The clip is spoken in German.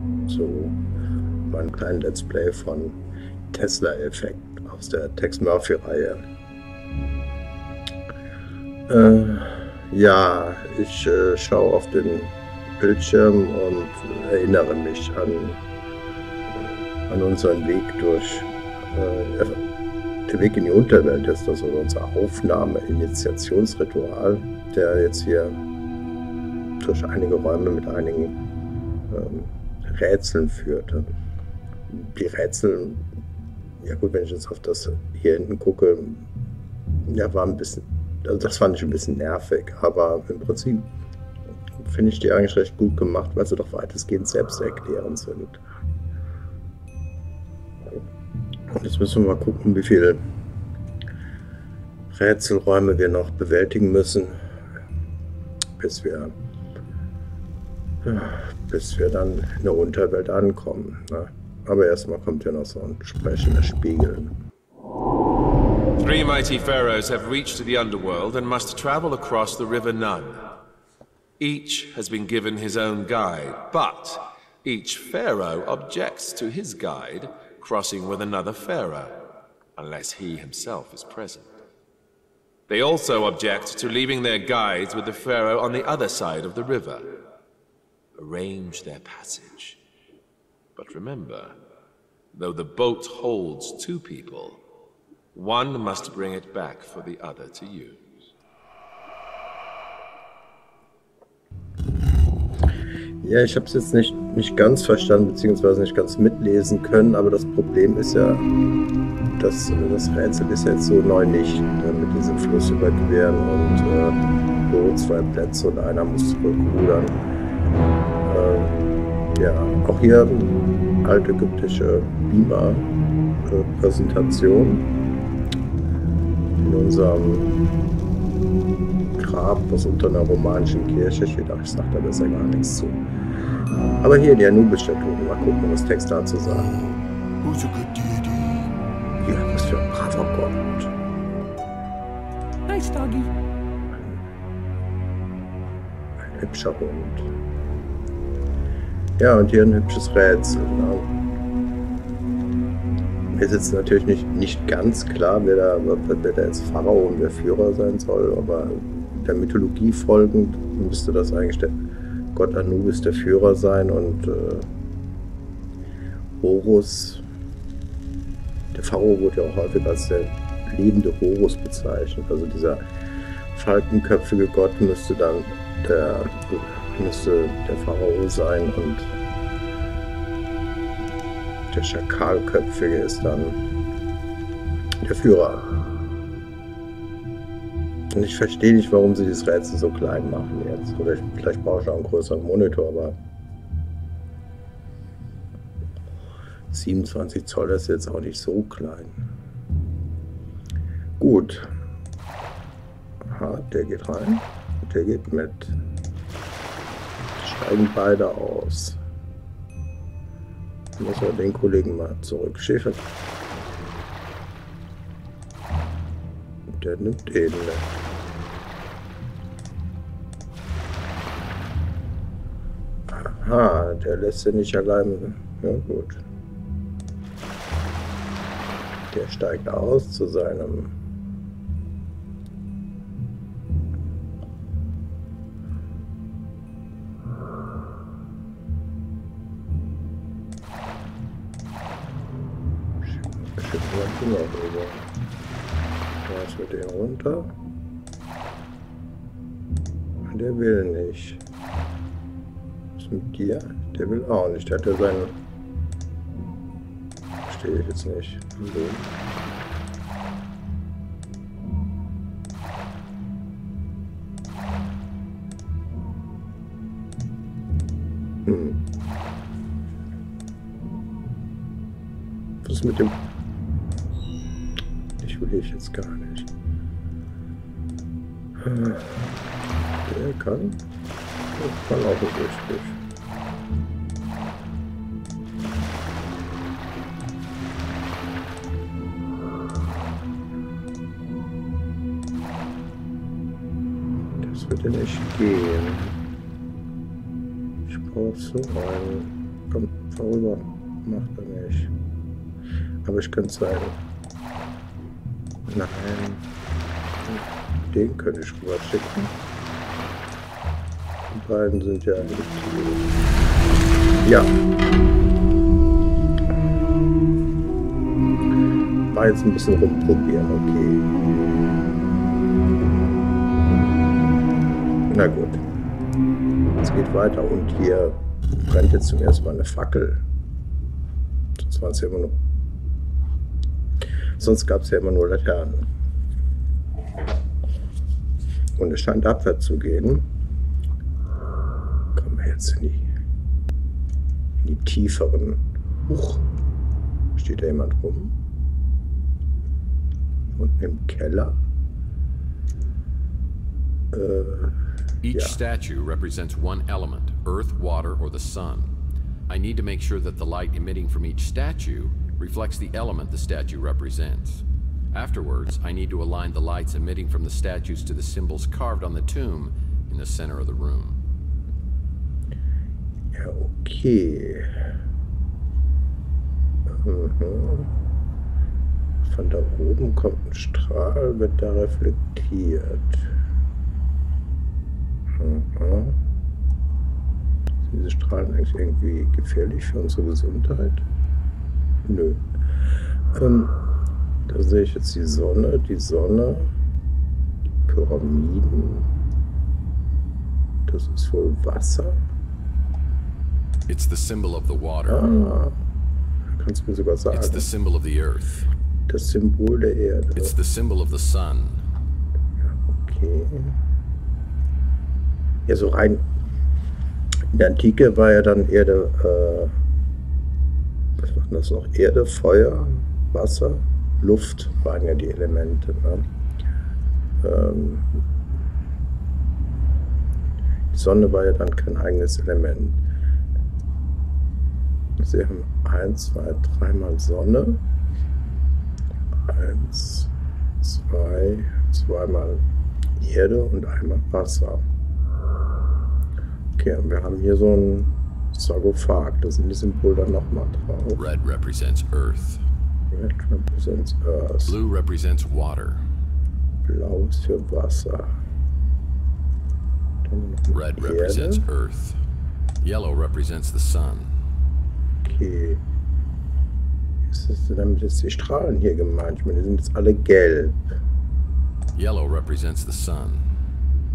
zu meinem kleinen Let's Play von Tesla-Effekt aus der Tex Murphy-Reihe. Äh, ja, ich äh, schaue auf den Bildschirm und erinnere mich an, an unseren Weg durch äh, der Weg in die Unterwelt ist also unser Aufnahme-Initiationsritual, der jetzt hier durch einige Räume mit einigen ähm, Rätseln führte. Die Rätsel, ja gut, wenn ich jetzt auf das hier hinten gucke, ja, war ein bisschen, also das fand ich ein bisschen nervig, aber im Prinzip finde ich die eigentlich recht gut gemacht, weil sie doch weitestgehend selbsterklärend sind. Und jetzt müssen wir mal gucken, wie viele Rätselräume wir noch bewältigen müssen, bis wir Hm. bis wir dann in der Unterwelt ankommen. Ne? Aber erstmal kommt noch so ein sprechender Spiegel. Three mighty pharaohs have reached the underworld and must travel across the river Nun. Each has been given his own guide, but each pharaoh objects to his guide crossing with another pharaoh, unless he himself is present. They also object to leaving their guides with the pharaoh on the other side of the river arrange their passage. But remember, though the boat holds two people, one must bring it back for the other to use. Ja, ich habe es jetzt nicht, nicht ganz verstanden, beziehungsweise nicht ganz mitlesen können, aber das Problem ist ja, dass das Rätsel ist jetzt so neu nicht, ne, mit diesem Fluss überqueren und äh, so zwei Plätze und einer muss zurückrudern. Äh, ja, auch hier altägyptische Beamer-Präsentation in unserem Grab, was unter einer romanischen Kirche steht. Ach, ich sag da besser gar nichts zu. Aber hier die Anubis-Statue. Mal gucken, was Text dazu sagt. Ja, was für ein braver Gott. Nice doggy. Ein hübscher Hund. Ja, und hier ein hübsches Rätsel. Mir ist jetzt natürlich nicht, nicht ganz klar, wer da, wer da jetzt Pharao und der Führer sein soll, aber der Mythologie folgend müsste das eigentlich der Gott Anubis der Führer sein und äh, Horus, der Pharao wurde ja auch häufig als der lebende Horus bezeichnet. Also dieser falkenköpfige Gott müsste dann der müsste der Pharao sein und der Schakalköpfige ist dann der Führer. Und ich verstehe nicht, warum sie das Rätsel so klein machen jetzt. Oder vielleicht brauche ich auch einen größeren Monitor, aber 27 Zoll ist jetzt auch nicht so klein. Gut. Aha, der geht rein. Der geht mit steigen beide aus. Muss er den Kollegen mal zurückschiffen. Der nimmt den. Ne? Aha, der lässt sie nicht allein. Ja gut. Der steigt aus zu seinem Finger drüber. Jetzt mit den runter. Der will nicht. Was mit dir? Der will auch nicht. Der hat ja seinen... Verstehe ich jetzt nicht. So. Hm. Was ist mit dem ich jetzt gar nicht. Der kann. Der kann auch richtig. Das würde nicht gehen. drauf so rein. Komm, vorüber. Macht er nicht. Aber ich könnte sagen. Nein. Den könnte ich rüber schicken. Die beiden sind ja eigentlich. Ja. War jetzt ein bisschen rumprobieren, okay. Na gut. Es geht weiter und hier brennt jetzt zum ersten Mal eine Fackel. Sonst waren es ja immer nur. Sonst gab es ja immer nur Laternen. Und es scheint abwärts zu gehen. Kommen wir jetzt in die, in die tieferen. Huch. Steht da jemand rum? Unten im Keller. Äh, Each Yeah. statue represents one element earth, water, or the sun. I need to make sure that the light emitting from each statue reflects the element the statue represents. Afterwards, I need to align the lights emitting from the statues to the symbols carved on the tomb in the center of the room. Okay. Mhm. Von da oben kommt ein Strahl, wird da reflektiert. Mhm. Sind diese Strahlen eigentlich irgendwie gefährlich für unsere Gesundheit? Nö. Ähm, da sehe ich jetzt die Sonne, die Sonne, die Pyramiden. Das ist wohl Wasser. It's the symbol of the water. Ah, kannst du mir sogar sagen. It's the symbol of the earth. Das Symbol der Erde. It's the symbol of the sun. Okay. Ja, so rein. In der Antike war ja dann Erde, äh, was war denn das noch? Erde, Feuer, Wasser, Luft waren ja die Elemente. Ne? Ähm, die Sonne war ja dann kein eigenes Element. Sie haben eins, zwei, dreimal Sonne. Eins, zwei, zweimal Erde und einmal Wasser. Okay, und wir haben hier so ein Sarkophag. Da sind die Symbole dann nochmal drauf. Red represents earth. Red represents Earth. Blue represents water. Blau ist für Wasser. Red Erde. represents earth. Yellow represents the sun. Okay. Was ist denn damit jetzt die Strahlen hier gemeint? Ich meine, die sind jetzt alle gelb. Yellow represents the sun.